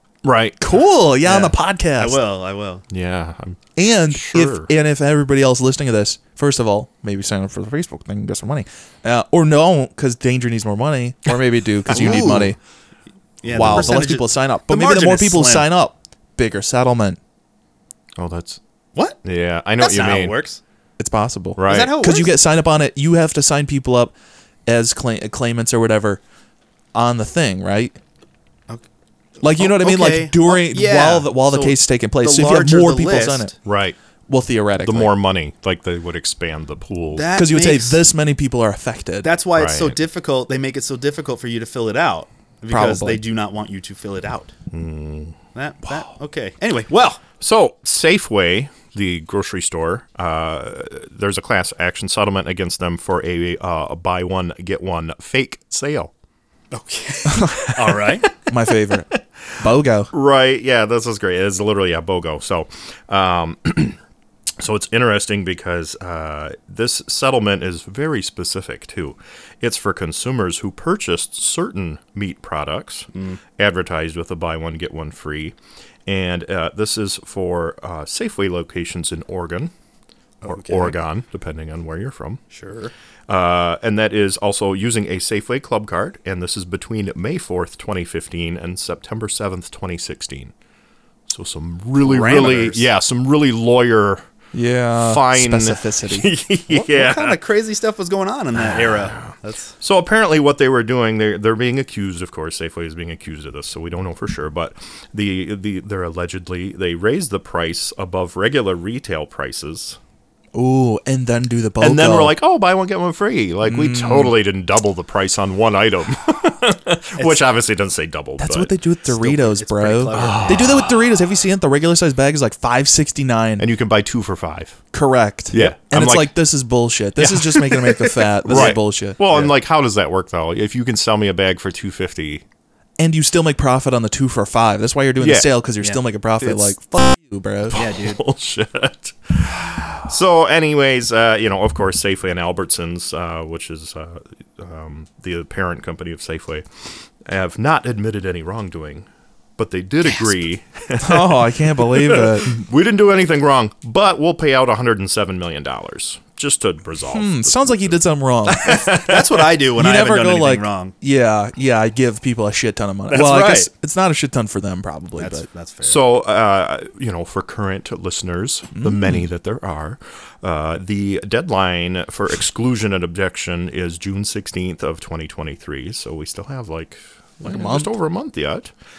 right. Cool. Yeah, on Yeah. the podcast. I will. I will. Yeah, I'm, And Sure. if and if everybody else listening to this, first of all, maybe sign up for the Facebook thing and get some money, uh, or no, because Danger needs more money, or maybe do because you need Ooh. money. Yeah, wow, the less percentage- people sign up, but the maybe the margin more is people slim. sign up, bigger settlement. oh, that's What? yeah. I know That's what you not how mean. it works. It's possible, Right. Is that how it Because you works? get signed up on it, you have to sign people up as claim- claimants or whatever on the thing, right? Like you know what I mean? Okay. Like during Well, yeah. while the, while the So case is taking place, the so if you have larger more the people list, sign it, Right. well, theoretically, The more money, like they would expand the pool. That because you would say makes- this many people are affected. That's why it's so Right. difficult. They make it so difficult for you to fill it out because Probably. Hmm. they do not want you to fill it out. That, that okay. Anyway, well, So Safeway, the grocery store, uh, there's a class action settlement against them for a, uh, a buy one get one fake sale. okay, all right. my favorite, Bogo. Right. Yeah, this is great. It's literally a BOGO. So, um, so it's interesting because uh, this settlement is very specific too. It's for consumers who purchased certain meat products advertised with a buy one get one free, and uh, this is for uh, Safeway locations in Oregon. Or Oregon, depending on where you're from. Sure. Uh, and that is also using a Safeway Club card, and this is between May 4th, 2015 and September 7th, 2016. So some really, really, Parameters. Uh, yeah, some really lawyer, Yeah, fine specificity. yeah. What kind of crazy stuff was going on in that era? That's So apparently, what they were doing, they're they're being accused. Of course, Safeway is being accused of this, so we don't know for sure. But the the they're allegedly they raised the price above regular retail prices, Ooh, and then do the Bogo. and then we're like, oh, buy one get one free. Like we Hmm. totally didn't double the price on one item, which obviously doesn't say double. That's but- what they do with Doritos, it's pretty bro. clever. they do that with Doritos. Have you seen it? The regular size bag is like five sixty nine. and you can buy two for five. Correct. Yeah. And I'm it's like, like- this is bullshit. This is just making America fat. This is bullshit. Well, and like, how does that work though? If you can sell me a bag for two fifty, and you still make profit on the two for five. That's why you're doing Yeah. the sale because you're still making profit. It's- like fuck you, bro. Yeah, dude. bullshit. So, anyways, uh, you know, of course, Safeway and Albertsons, uh, which is uh, um, the parent company of Safeway, have not admitted any wrongdoing, but they did agree oh, I can't believe it. we didn't do anything wrong, but we'll pay out one hundred and seven million dollars just to resolve. Hmm, this. Sounds like you did something wrong. You that's what I do when I never haven't done go anything like, wrong. yeah, yeah. I give people a shit ton of money. That's well, I right. guess it's not a shit ton for them, probably. That's but that's fair. So, uh, you know, for current listeners, the Hmm. many that there are, uh, the deadline for exclusion and objection is June 16th of 2023. So we still have like, eh, month. just over a month yet.